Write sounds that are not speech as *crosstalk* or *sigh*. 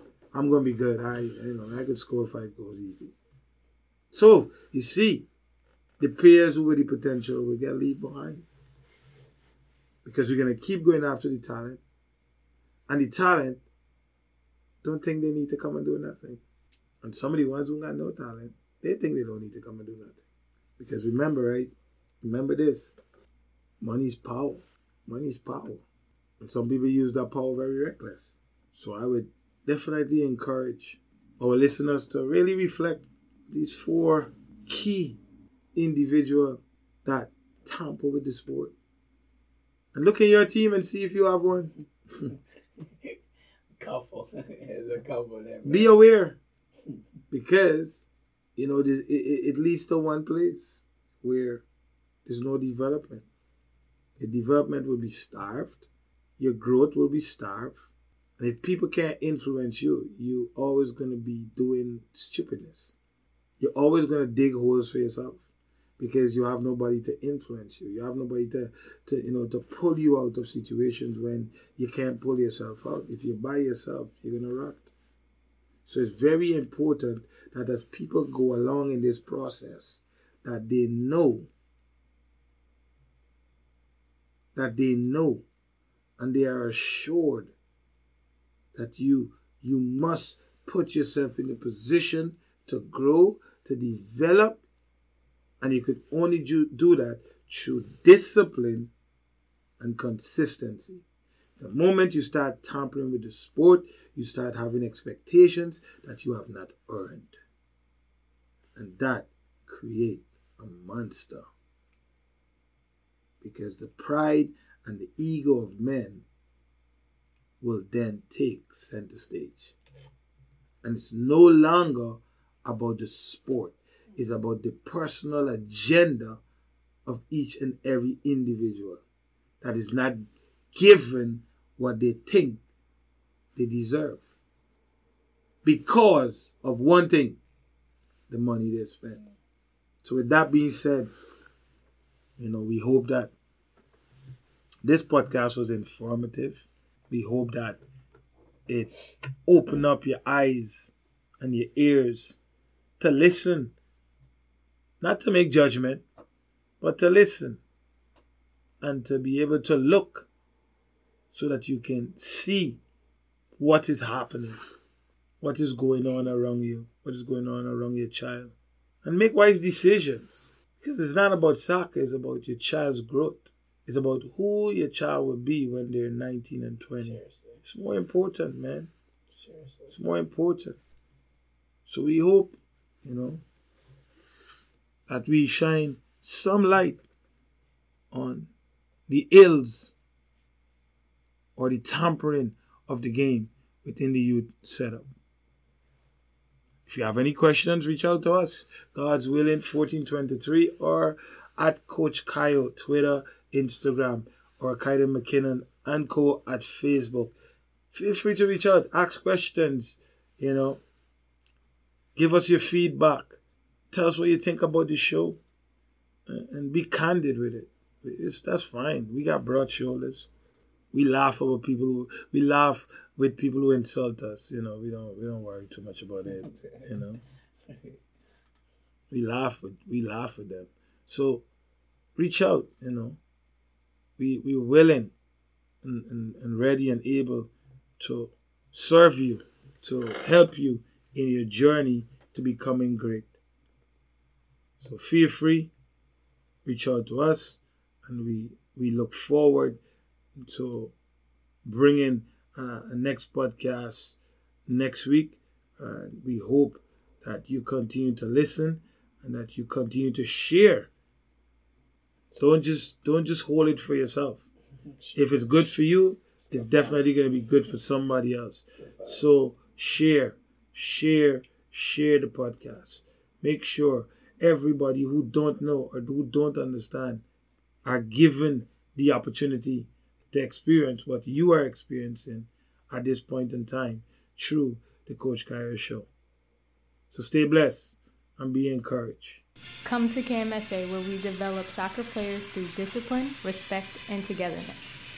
I'm gonna be good. I you know I could score five goals easy. So you see, the players with the potential will get left behind because we're gonna keep going after the talent, and the talent don't think they need to come and do nothing. And some of the ones who got no talent, they think they don't need to come and do nothing. Because remember, right? Remember this. Money's power. Money's power. And some people use that power very reckless. So I would definitely encourage our listeners to really reflect these four key individuals that tamper with the sport. And look in your team and see if you have one. *laughs* couple. *laughs* There's a couple there. Be aware. Because you know, it, it, it leads to one place where there's no development. Your development will be starved. Your growth will be starved. And if people can't influence you, you're always going to be doing stupidness. You're always going to dig holes for yourself because you have nobody to influence you. You have nobody to, to you know to pull you out of situations when you can't pull yourself out. If you're by yourself, you're gonna rot. So it's very important that as people go along in this process, that they know, that they know, and they are assured that you you must put yourself in a position to grow, to develop, and you could only do, do that through discipline and consistency. The moment you start tampering with the sport, you start having expectations that you have not earned. And that create a monster. Because the pride and the ego of men will then take center stage. And it's no longer about the sport. It's about the personal agenda of each and every individual that is not given what they think they deserve because of one thing the money they spend. So, with that being said, you know, we hope that this podcast was informative. We hope that it opened up your eyes and your ears to listen, not to make judgment, but to listen and to be able to look so that you can see what is happening, what is going on around you, what is going on around your child, and make wise decisions. Because it's not about soccer, it's about your child's growth. It's about who your child will be when they're 19 and 20. Seriously. It's more important, man. Seriously. It's more important. So we hope, you know, that we shine some light on the ills or the tampering of the game within the youth setup. If you have any questions, reach out to us. God's willing 1423 or at Coach Kayo, Twitter, Instagram, or Kayode McKinnon and Co at Facebook. Feel free to reach out, ask questions, you know. Give us your feedback. Tell us what you think about the show. Eh, and be candid with it. It's, that's fine. We got broad shoulders. We laugh about people who we laugh with people who insult us. You know, we don't we don't worry too much about it. You know, we laugh with we laugh with them. So reach out. You know, we we're willing and, and, and ready and able to serve you, to help you in your journey to becoming great. So feel free, reach out to us, and we we look forward to bringing uh, a next podcast next week. Uh, we hope that you continue to listen and that you continue to share. Don't just don't just hold it for yourself. If it's good for you, it's definitely going to be good for somebody else. So share, share, share the podcast. Make sure everybody who don't know or who don't understand are given the opportunity to experience what you are experiencing at this point in time through the Coach Kayo Show. So stay blessed and be encouraged. Come to KMSA where we develop soccer players through discipline, respect, and togetherness.